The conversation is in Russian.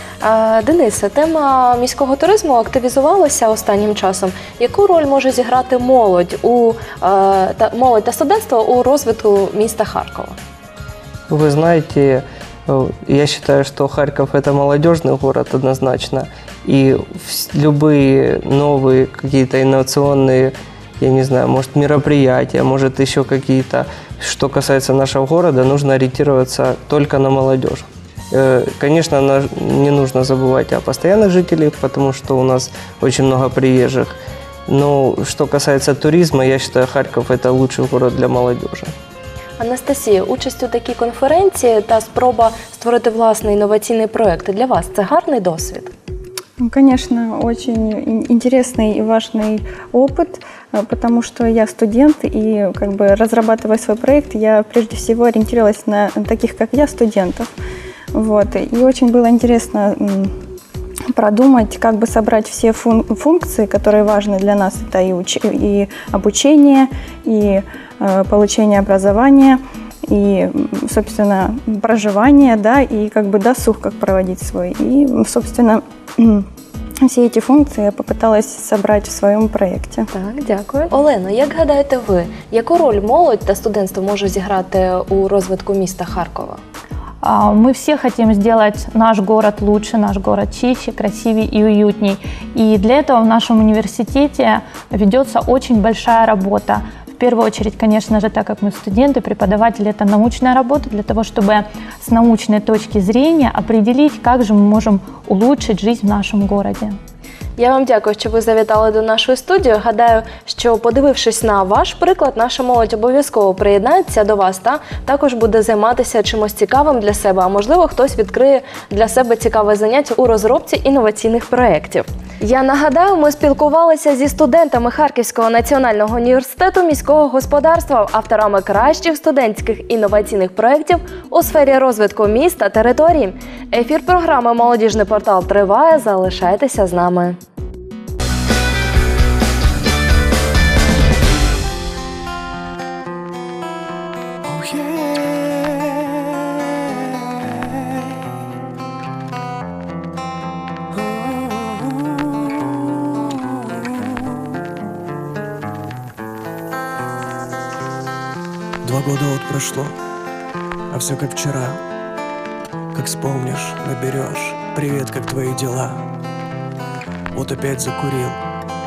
Е, Денисе, тема міського туризму активізувалася останнім часом. Яку роль може зіграти молодь у е, та молодь та студентство у розвитку міста Харкова? Ви знаєте, е, я вважаю, що Харків це молодежный город однозначно. И любые новые какие-то инновационные, я не знаю, може, мероприятия, може, еще какие-то, что нашого міста, города, нужно ориентироваться только на молодежь. Э, конечно, не нужно забывать о постоянных жителях, потому что у нас очень много приезжих. Но что касается туризма, я считаю, Харьков – это лучший город для молодежи. Анастасія, участь у такій конференції та спроба створити власний інноваційний проект для вас це гарний досвід? Ну, конечно, очень интересный и важный опыт, э, потому что я студент, и как бы разрабатывая свой проект, я прежде всего ориентировалась на таких, как я, студентов – вот. И очень было интересно продумать, как бы собрать все фун функции, которые важны для нас. Это и, уч и обучение, и э, получение образования, и, собственно, проживание, да, и как бы досуг, как проводить свой. И, собственно, все эти функции я попыталась собрать в своем проекте. Так, дякую. Олено, ну як гадаєте ви, яку роль молодь та студентство може зіграти у розвитку міста Харкова? А, Мы все хотим сделать наш город лучше, наш город чище, красивее и уютней. И для этого в нашем университете ведется очень большая работа. В первую очередь, конечно же, так как мы студенты, преподаватели, это научная работа для того, чтобы с научной точки зрения определить, как же мы можем улучшить жизнь в нашем городе. Я вам дякую, що ви завітали до нашої студії. Гадаю, що подивившись на ваш приклад, наша молодь обов'язково приєднається до вас та також буде займатися чимось цікавим для себе. А можливо, хтось відкриє для себе цікаве заняття у розробці інноваційних проєктів. Я нагадаю, ми спілкувалися зі студентами Харківського національного університету міського господарства, авторами кращих студентських інноваційних проєктів у сфері розвитку міст та територій. Ефір програми Молодіжний портал триває. Залишайтеся з нами. Года вот прошло, а все как вчера. Как вспомнишь, наберешь. Привет, как твои дела? Вот опять закурил.